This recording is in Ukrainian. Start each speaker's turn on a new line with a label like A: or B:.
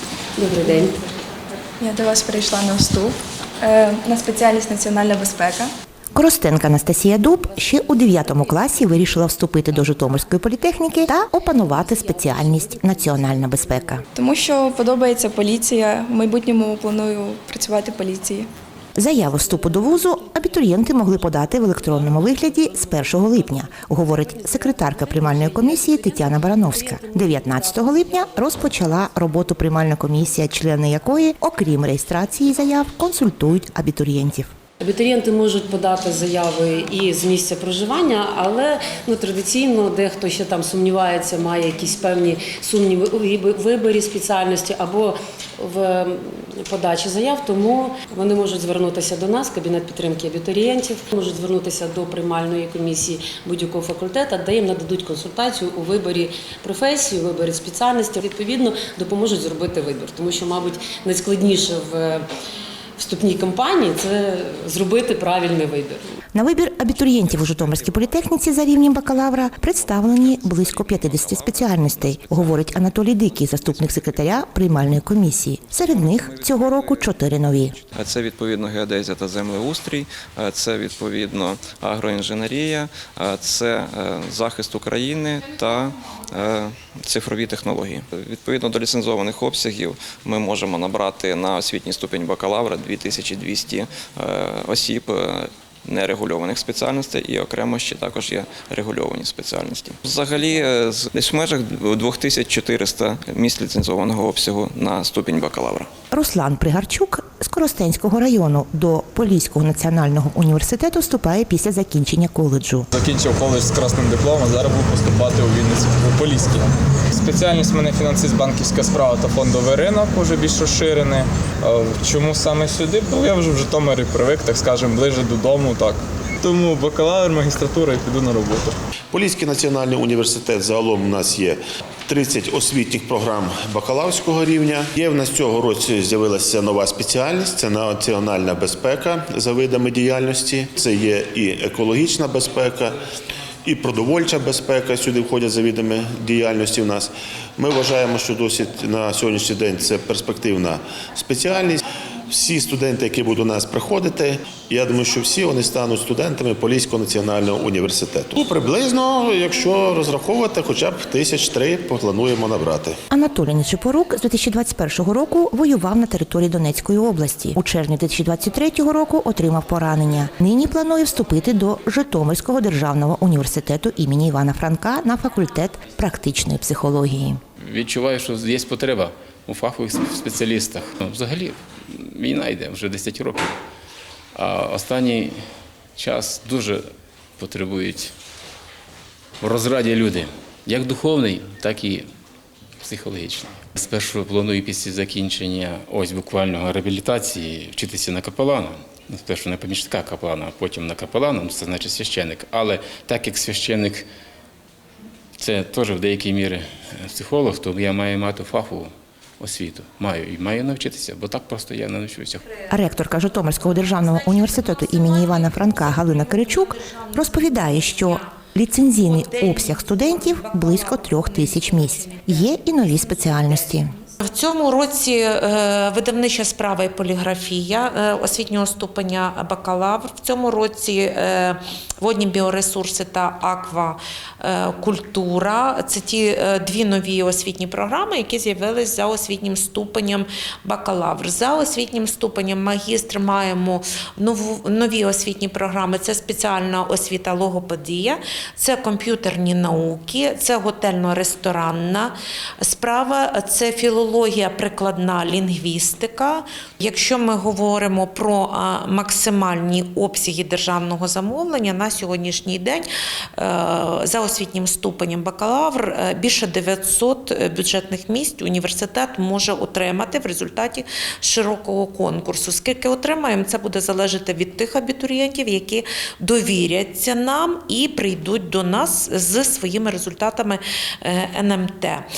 A: Добрий день.
B: Я до вас прийшла на вступ е, на спеціальність національна безпека.
C: Коростенка Анастасія Дуб ще у 9 класі вирішила вступити до Житомирської політехніки та опанувати спеціальність національна безпека.
B: Тому що подобається поліція. В майбутньому планую працювати в поліції.
C: Заяву вступу до вузу абітурієнти могли подати в електронному вигляді з 1 липня, говорить секретарка приймальної комісії Тетяна Барановська. 19 липня розпочала роботу приймальна комісія, члени якої, окрім реєстрації заяв, консультують абітурієнтів.
A: Абітурієнти можуть подати заяви і з місця проживання, але ну традиційно дехто ще там сумнівається, має якісь певні сумніви у виборі спеціальності або в подачі заяв. Тому вони можуть звернутися до нас, кабінет підтримки абітурієнтів, можуть звернутися до приймальної комісії будь-якого факультету, де їм нададуть консультацію у виборі професії, у виборі спеціальності. Відповідно, допоможуть зробити вибір, тому що, мабуть, найскладніше в вступній кампанії це зробити правильний вибір.
C: На вибір абітурієнтів у Житомирській політехніці за рівнем бакалавра представлені близько 50 спеціальностей, говорить Анатолій Дикий, заступник секретаря приймальної комісії. Серед них цього року чотири нові.
D: Це відповідно геодезія та землеустрій, це відповідно агроінженерія, це е, захист України та е, цифрові технології. Відповідно до ліцензованих обсягів ми можемо набрати на освітній ступінь бакалавра 2200 е, осіб. е, Нерегульованих спеціальностей і окремо ще також є регульовані спеціальності. Взагалі, е, десь в межах 2400 місць ліцензованого обсягу на ступінь бакалавра.
C: Руслан Пригарчук з Коростенського району до Поліського національного університету вступає після закінчення коледжу.
E: Закінчив коледж з красним дипломом, зараз буду поступати у Вінниці у Поліський. Спеціальність мене фінансист, банківська справа та фондовий ринок, уже більш розширений. Е, Чому саме сюди? Бо я вже в Житомирі привик, так скажемо, ближе додому. Так. Тому бакалавр, магістратура і піду на роботу.
F: Поліський національний університет загалом у нас є 30 освітніх програм бакалаврського рівня. Є в нас цього році з'явилася нова спеціальність це національна безпека за видами діяльності. Це є і екологічна безпека. І продовольча безпека сюди входять за видами діяльності. В нас ми вважаємо, що досить на сьогоднішній день це перспективна спеціальність. Всі студенти, які будуть до нас приходити, я думаю, що всі вони стануть студентами Поліського національного університету. Ну, приблизно, якщо розраховувати, хоча б тисяч три плануємо набрати.
C: Анатолій Нечипорук з 2021 року воював на території Донецької області. У червні 2023 року отримав поранення. Нині планує вступити до Житомирського державного університету імені Івана Франка на факультет практичної психології.
G: відчуваю, що є потреба у фахових спеціалістах. Ну, Взагалі, війна йде вже 10 років. А останній час дуже потребують в розраді люди, як духовний, так і психологічний. Спершу планую після закінчення ось буквально реабілітації вчитися на капелана. Ну, Спершу на помічника капелана, а потім на капелана, це значить священник. Але так як священник це теж в деякій мірі психолог, то я маю мати фахову освіту. Маю і маю навчитися, бо так просто я не навчуся.
C: Ректорка Житомирського державного університету імені Івана Франка Галина Киричук розповідає, що ліцензійний обсяг студентів близько трьох тисяч місць. Є і нові спеціальності.
H: В цьому році е, видавнича справа і поліграфія е, освітнього ступеня бакалавр. В цьому році е, водні біоресурси та аквакультура. Це ті дві нові освітні програми, які з'явились за освітнім ступенем бакалавр. За освітнім ступенем магістр маємо нові освітні програми. Це спеціальна освіта логопедія, це комп'ютерні науки, це готельно-ресторанна справа, це філологія, прикладна лінгвістика. Якщо ми говоримо про максимальні обсяги державного замовлення на сьогоднішній день е, за освітнім ступенем бакалавр е, більше 900 бюджетних місць університет може отримати в результаті широкого конкурсу. Скільки отримаємо, це буде залежати від тих абітурієнтів, які довіряться нам і прийдуть до нас з своїми результатами е, НМТ.